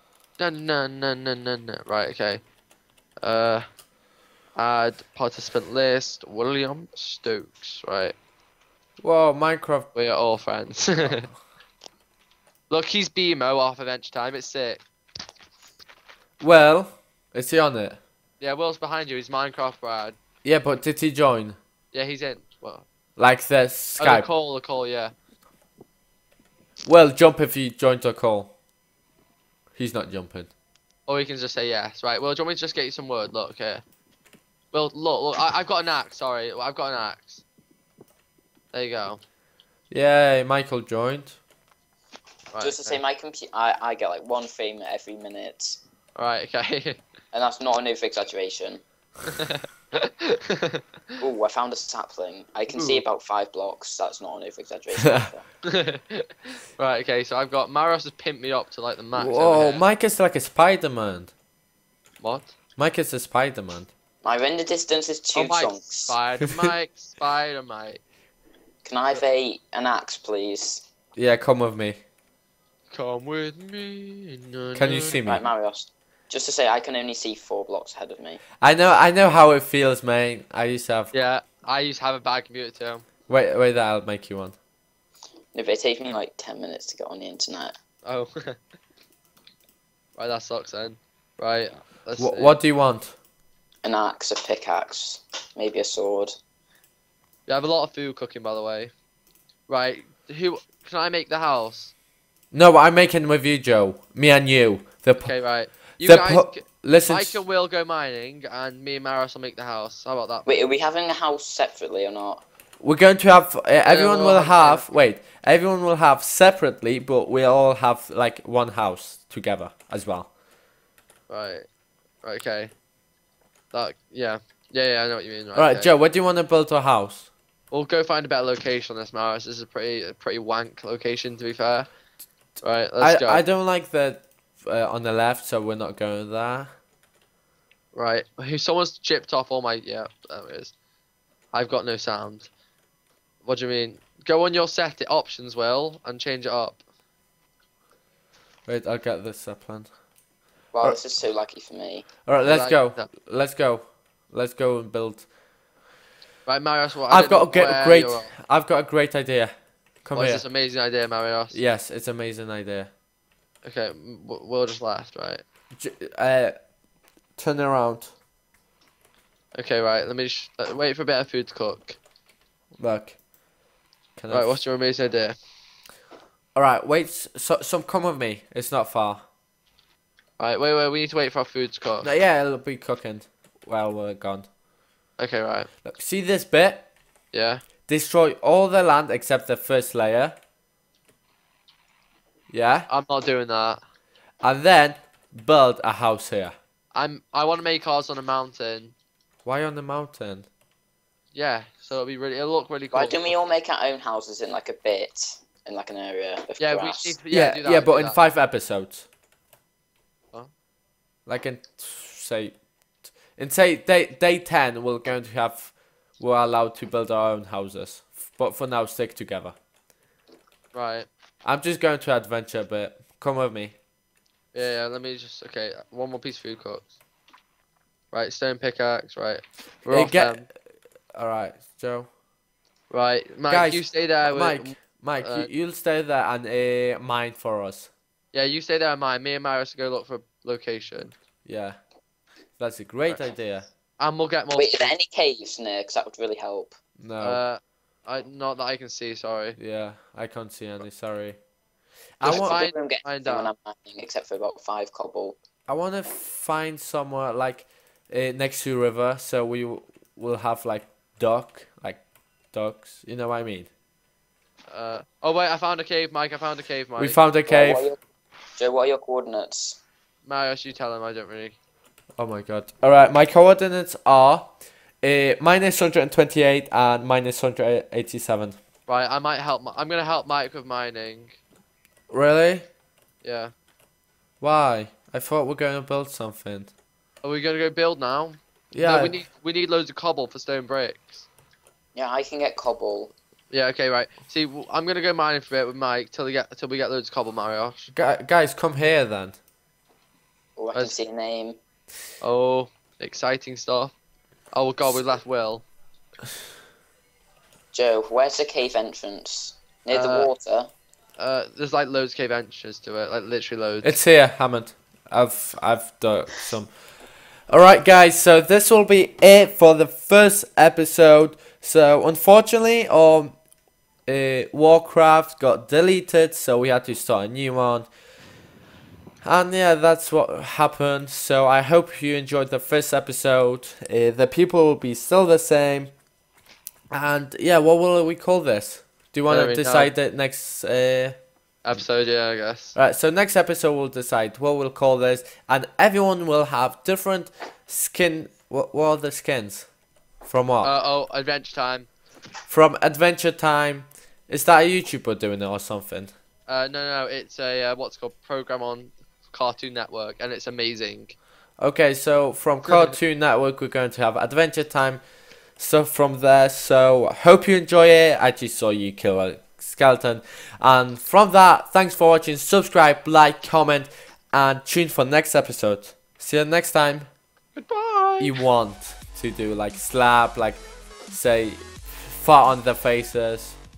No, no, no, no, no, no. Right, okay. Uh, add participant list. William Stokes. Right, Whoa, Minecraft. we are all friends. Look, he's BMO off Adventure Time. It's sick. Well, is he on it? Yeah, Will's behind you. He's Minecraft Brad. Yeah, but did he join? Yeah, he's in. Well, Like the oh, the call, the call, yeah. well, jump if he joined the call. He's not jumping. Or you can just say yes. Right, Will, do you want me to just get you some wood? Look here. Will, look, look, I, I've got an axe. Sorry, I've got an axe. There you go. Yeah, Michael joined. Right, Just to say, my computer, I, I get like one frame every minute, Right, okay. and that's not an over exaggeration. Oh, I found a sapling. I can see about five blocks. That's not an over exaggeration. right, okay, so I've got Maros has pimped me up to like the max. over Whoa, here. Mike is like a Spider-Man. What? Mike is a Spider-Man. my render distance is two oh, Mike, chunks. Spider Mike, Spider Mike. Can I have a an axe, please? Yeah, come with me. Come with me. na, Can na, you see me? Right, Marios. Just to say, I can only see four blocks ahead of me. I know, I know how it feels, man. I used to have. Yeah, I used to have a bad computer too. Wait, wait, I'll make you one. No, but it takes me like ten minutes to get on the internet. Oh. right, that sucks then. Right, let's Wh- see. what do you want? An axe, a pickaxe, maybe a sword. You have a lot of food cooking, by the way. Right, who can I make the house? No, I'm making with you, Joe. Me and you. The Okay, right. You the guys, po- c- listen. Mike and Will go mining, and me and Maris will make the house. How about that? Wait, are we having a house separately or not? We're going to have uh, everyone we'll will have- have wait everyone will have separately, but we all have like one house together as well. Right. Right. Okay. That. Yeah. Yeah. Yeah. I know what you mean. Right. All right, okay. Joe, where do you want to build a house? We'll go find a better location on this, Maris. This is a pretty, a pretty wank location, to be fair. Right. Let's I go. I don't like the uh, on the left, so we're not going there. Right. Who? Someone's chipped off all my. Yeah. There it is. I've got no sound. What do you mean? Go on your set it options, Will, and change it up. Wait, I'll get this up plan. Wow, Uh, this is so lucky for me. All right, let's Right, go. that- Let's go. Let's go and build. Right, Marius. what? I've got a great. I've got a great idea. Come What is here. this amazing idea, Marius? Yes, it's an amazing idea. Okay, we'll just left, right? J- uh, turn around. Okay, right. Let me just uh, wait for a bit of food to cook. Look. Can I Right, what's your amazing idea? All right, wait. So, some come with me. It's not far. Right, wait, wait. We need to wait for our food to cook. No, yeah, it'll be cooking while we're gone. Okay, right. Look, see this bit? Yeah. Destroy all the land except the first layer. Yeah, I'm not doing that. and then build a house here. I'm. I want to make ours on a mountain. Why on the mountain? Yeah. So it'll be really. It'll look really cool. Why don't we all make our own houses in like a bit, in like an area of Yeah, we grass? need. Yeah, Yeah, yeah, do that, but do in that. five episodes. Huh? Like in say, in say day day ten, we're going to have we're allowed to build our own houses. But for now, stick together. Right. I'm just going to adventure a bit. Come with me. Yeah, yeah. Let me just. Okay. One more piece of food cooked. Right. Stone pickaxe. Right. We're off get- them. All right, Joe. Right, Mike. Guys, you stay there. with- Mike, Mike, uh, you, you'll stay there and uh, mine for us. Yeah, you stay there. and Mine. Me and Maris go look for a location, Yeah, that's a great Right. idea. and we'll get more. Wait, are there any caves near? Because that would really help. No, Uh, I not that I can see. Sorry. yeah, I can't see any. Sorry. I I want, find- won't get find out. I'm mining, except for about five cobble. I want to find somewhere like uh, next to river, so we will have like duck, like ducks. You know what I mean? Uh, oh wait, I found a cave, Mike. I found a cave, Mike. We found a Joe, cave. what are your, Joe, what are your coordinates? Marius, you tell him. I don't really. Oh my god. All right, my coordinates are uh, minus 128 and minus 187. Right, I might help. I'm gonna help Mike with mining. Really? Yeah. Why? I thought we're going to build something. Are we gonna go build now? Yeah. No, we need we need loads of cobble for stone bricks. Yeah, I can get cobble. Yeah. Okay. Right. See, I'm gonna go mining for a bit with Mike till we get till we get loads of cobble, Mariosh. Gu- guys, come here then. Oh, I can Us- see a name. Oh, exciting stuff. Oh God, we left Will. Joe, where's the cave entrance? Near the Uh, water. Uh, there's like loads of cave entrances to it, like literally loads. It's here, Hammond. I've I've dug some. Alright guys, so this will be it for the first episode. So unfortunately um uh, Warcraft got deleted, so we had to start a new one. And yeah, that's what happened. So I hope you enjoyed the first episode. Uh, the people will be still the same. And yeah, what will we call this? Do you want to decide it next uh Episode, yeah, I guess. Right, so next episode we'll decide what we'll call this, and everyone will have different skin. What, what are the skins? From what? Uh, oh, Adventure Time. From Adventure Time. Is that a YouTuber doing it or something? Uh, no, no, it's a uh, what's called program on Cartoon Network, and it's amazing. Okay, so from Cartoon Network we're going to have Adventure Time stuff from there. So hope you enjoy it. I just saw you kill a skeleton, and from that, thanks for watching. Subscribe, like, comment, and tune for next episode. See you next time. Goodbye. you want to do like slap like say fart on their faces